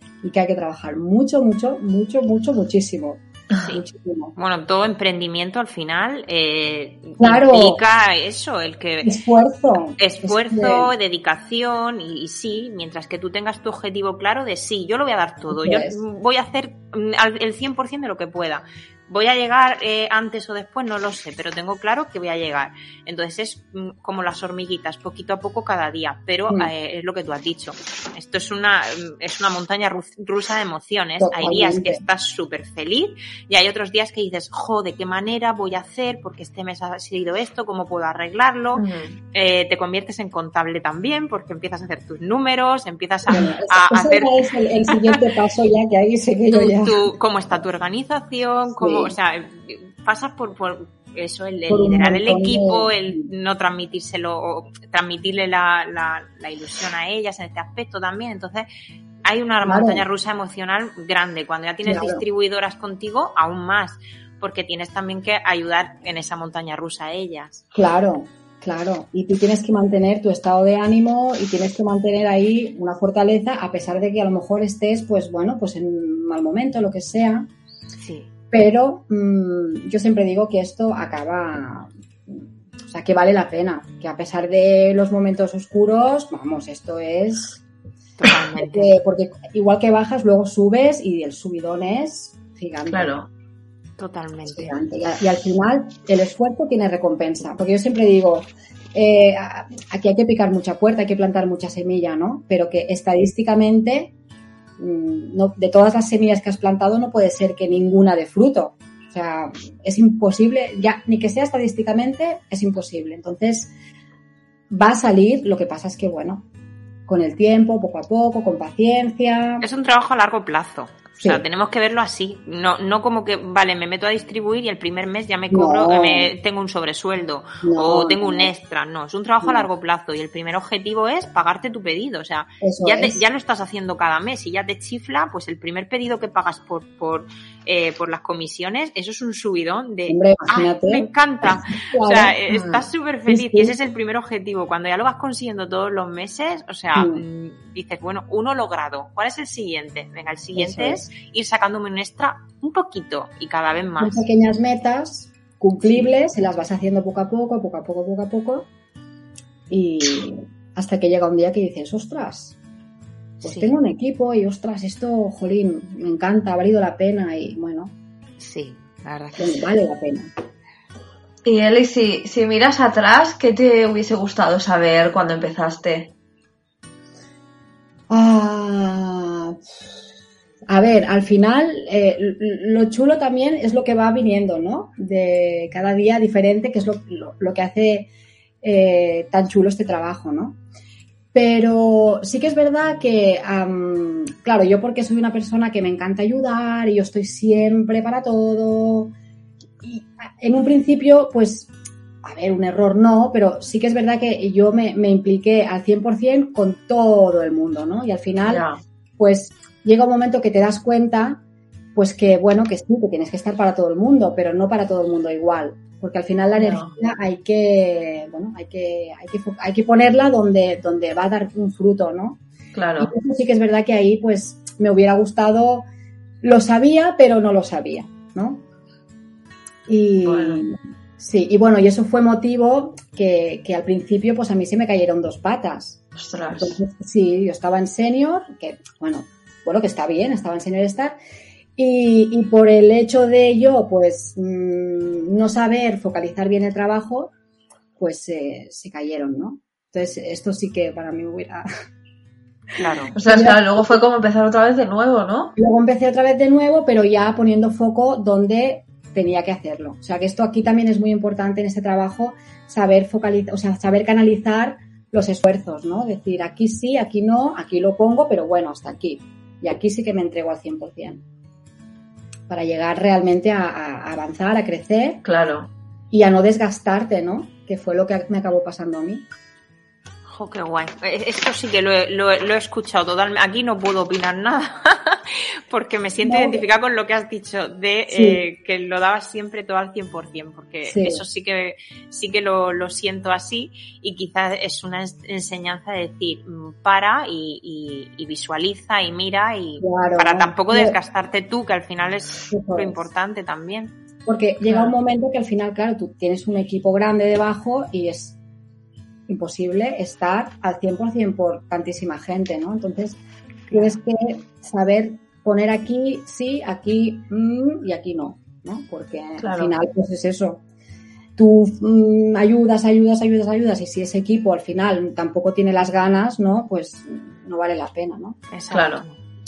y que hay que trabajar mucho, mucho, mucho, mucho, muchísimo. Bueno, todo emprendimiento al final eh, implica eso, el que esfuerzo, esfuerzo, dedicación y, sí, mientras que tú tengas tu objetivo claro de sí, yo lo voy a dar todo, yo voy a hacer mm, el 100% de lo que pueda. ¿Voy a llegar eh, antes o después? No lo sé, pero tengo claro que voy a llegar. Entonces es mm, como las hormiguitas, poquito a poco cada día, pero mm. eh, es lo que tú has dicho. Esto es una, mm, es una montaña rusa de emociones. Hay días que estás súper feliz y hay otros días que dices, jo, ¿de qué manera voy a hacer? Porque este mes ha sido esto, ¿cómo puedo arreglarlo? Eh, te conviertes en contable también porque empiezas a hacer tus números, empiezas a, hacer... Es el, siguiente paso ya que ahí sé que yo ya... ¿Cómo está tu organización? ¿Cómo como, o sea, pasas por, por eso, el, liderar el equipo, el no transmitírselo, o transmitirle la, la, ilusión a ellas en este aspecto también. Entonces, hay una montaña rusa emocional grande. Cuando ya tienes distribuidoras contigo, aún más, porque tienes también que ayudar en esa montaña rusa a ellas. Claro, claro. Y tú tienes que mantener tu estado de ánimo y tienes que mantener ahí una fortaleza, a pesar de que a lo mejor estés, pues bueno, pues en un mal momento, lo que sea. Sí. Pero mm, yo siempre digo que esto acaba, o sea, que vale la pena, que a pesar de los momentos oscuros, vamos, esto es... Totalmente. Porque, igual que bajas, luego subes y el subidón es gigante. Claro. Totalmente. Y, al final el esfuerzo tiene recompensa. Porque yo siempre digo, eh, aquí hay que picar mucha puerta, hay que plantar mucha semilla, ¿no? Pero que estadísticamente no, de todas las semillas que has plantado no puede ser que ninguna de fruto. O sea, es imposible, ya ni que sea estadísticamente, es imposible. Entonces, va a salir, lo que pasa es que, bueno, con el tiempo, poco a poco, con paciencia. Es un trabajo a largo plazo. O sea, tenemos que verlo así, no, no como que, vale, me meto a distribuir y el primer mes ya me cobro, me, tengo un sobresueldo o tengo un extra. No, es un trabajo a largo plazo y el primer objetivo es pagarte tu pedido. O sea, ya, ya lo estás haciendo cada mes y ya te chifla, pues el primer pedido que pagas por, por, eh, por las comisiones, eso es un subidón de, ah, me encanta. O sea, estás súper feliz y ese es el primer objetivo. Cuando ya lo vas consiguiendo todos los meses, o sea, mm, dices, bueno, uno logrado. ¿Cuál es el siguiente? Venga, el siguiente es ir sacándome un extra un poquito y cada vez más. Son pequeñas metas cumplibles, se las vas haciendo poco a poco, poco a poco, poco a poco. Y hasta que llega un día que dices, ostras, pues tengo un equipo y ostras, esto, jolín, me encanta, ha valido la pena y bueno. Sí, la verdad que vale la pena. Y Eli, si, si miras atrás, ¿qué te hubiese gustado saber cuando empezaste? Ah, a ver, al final, eh, lo chulo también es lo que va viniendo, ¿no? De cada día diferente, que es lo, que hace eh, tan chulo este trabajo, ¿no? Pero sí que es verdad que, claro, yo porque soy una persona que me encanta ayudar y yo estoy siempre para todo. Y en un principio, pues, a ver, un error no, pero sí que es verdad que yo me, impliqué al 100% con todo el mundo, ¿no? Y al final, pues, llega un momento que te das cuenta, pues que, bueno, que sí, que tienes que estar para todo el mundo, pero no para todo el mundo igual. Porque al final la energía hay que, bueno, hay que, hay que, hay que ponerla donde, donde va a dar un fruto, ¿no? Claro. Y sí que es verdad que ahí, pues, me hubiera gustado, lo sabía, pero no lo sabía, ¿no? Y, sí, y bueno, y eso fue motivo que, que al principio, pues a mí se me cayeron dos patas. Ostras. sí, yo estaba en senior, que, bueno, bueno, que está bien, estaba en Senior Star. Y, por el hecho de yo, pues, mm, no saber focalizar bien el trabajo, pues se cayeron, ¿no? Entonces, esto sí que para mí hubiera... Claro. O sea, luego fue como empezar otra vez de nuevo, ¿no? Luego empecé otra vez de nuevo, pero ya poniendo foco donde tenía que hacerlo. O sea, que esto aquí también es muy importante en este trabajo, saber focalizar, o sea, saber canalizar los esfuerzos, ¿no? Decir, aquí sí, aquí no, aquí lo pongo, pero bueno, hasta aquí. Y aquí sí que me entrego al 100%. Para llegar realmente a, avanzar, a crecer. Claro. Y a no desgastarte, ¿no? Que fue lo que me acabó pasando a mí. ¡Jo, qué guay! Eh, esto sí que lo he, escuchado totalmente. Aquí no puedo opinar nada porque me siento identificada con lo que has dicho de eh, que lo dabas siempre todo al 100%, porque eso sí que sí que lo, lo, siento así y quizás es una enseñanza de decir mm, para y, visualiza y mira y para tampoco desgastarte tú, que al final es lo importante también. Porque llega un momento que al final, claro, tú tienes un equipo grande debajo y es imposible estar al 100% por tantísima gente, ¿no? Entonces, tienes que saber poner aquí sí, aquí mm, y aquí no, ¿no? Porque al final, pues es eso. Tú mm, ayudas, ayudas, ayudas, ayudas y si ese equipo al final tampoco tiene las ganas, ¿no? Pues no vale la pena, ¿no? Claro.